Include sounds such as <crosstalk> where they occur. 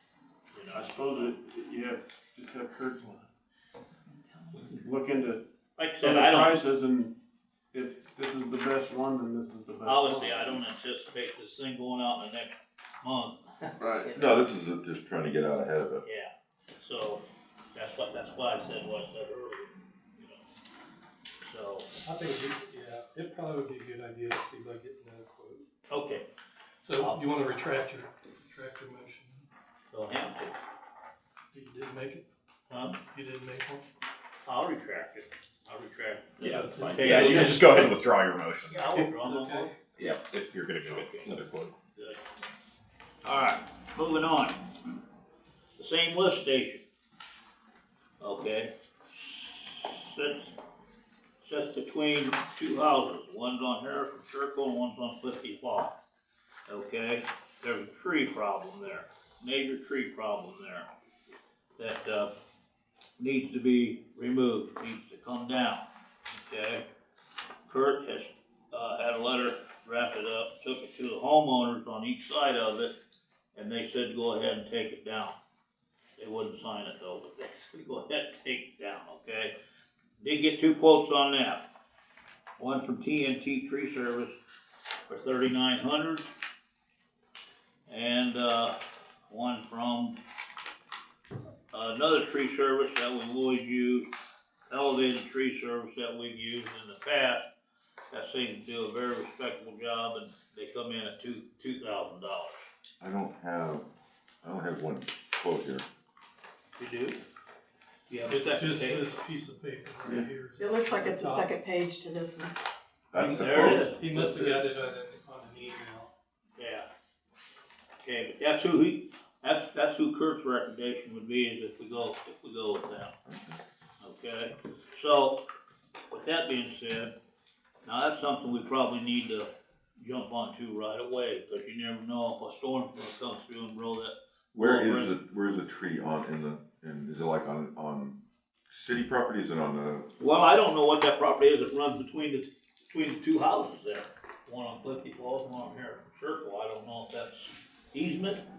You I know, suppose it, yeah, just have Kurt's one. Look into like I said, other I don't, prices and if this is the best one, then this is the best. obviously, one. I don't anticipate this thing going out in the next month, Right. No, this is just trying to get out ahead of it. yeah, so, that's what, that's why I said what I said earlier, you know. So, I think, we- yeah, it probably would be a good idea to see by getting another quote. okay, So you wanna retract your, retract your motion? so Hampton, You didn't make it? huh, You didn't make one? I'll retract it, I'll retract. it. Yeah, that's fine. Okay, Yeah, you I'll- can just go ahead and withdraw your motion. Yeah, I withdraw It's my okay. motion. Yeah, if you're gonna go with another quote. Good. All right, moving on. The same lift station. Okay. Sits, sits between two houses, one's on Harrison Circle and one's on Clifty Fall. Okay, there's a tree problem there, major tree problem there that, uh, needs to be removed, needs to come down, okay? Kurt has, uh, had a letter wrapped it up, took it to the homeowners on each side of it, and they said, go ahead and take it down. They wouldn't sign it though, but they <laughs> said, go ahead and take it down, okay? Did get two quotes on that. One from TNT Tree Service for thirty-nine hundred. And, uh, one from another tree service that we've always used, elevated tree service that we've used in the past, that seems to do a very respectable job, and they come in at two, two thousand dollars. I don't have, I don't have one quote here. You do? Yeah, but It's that's just okay. this piece of paper right here. It looks like it's the Top. second page to this one. That's the There it quote. is, He must have got it on, a- on an email. yeah. Okay, but that's who he, that's, that's who Kurt's recommendation would be, is if we go, if we go with that, okay? So, with that being said, now that's something we probably need to jump onto right away, because you never know if a storm's gonna come through and blow that. Where is the, where is the tree on, in the, in, is it like on, on city properties and on the, Well, I don't know what that property is that runs between the, between the two houses there, one on Cliffy Falls, one on Harrison Circle, I don't know if that's easement,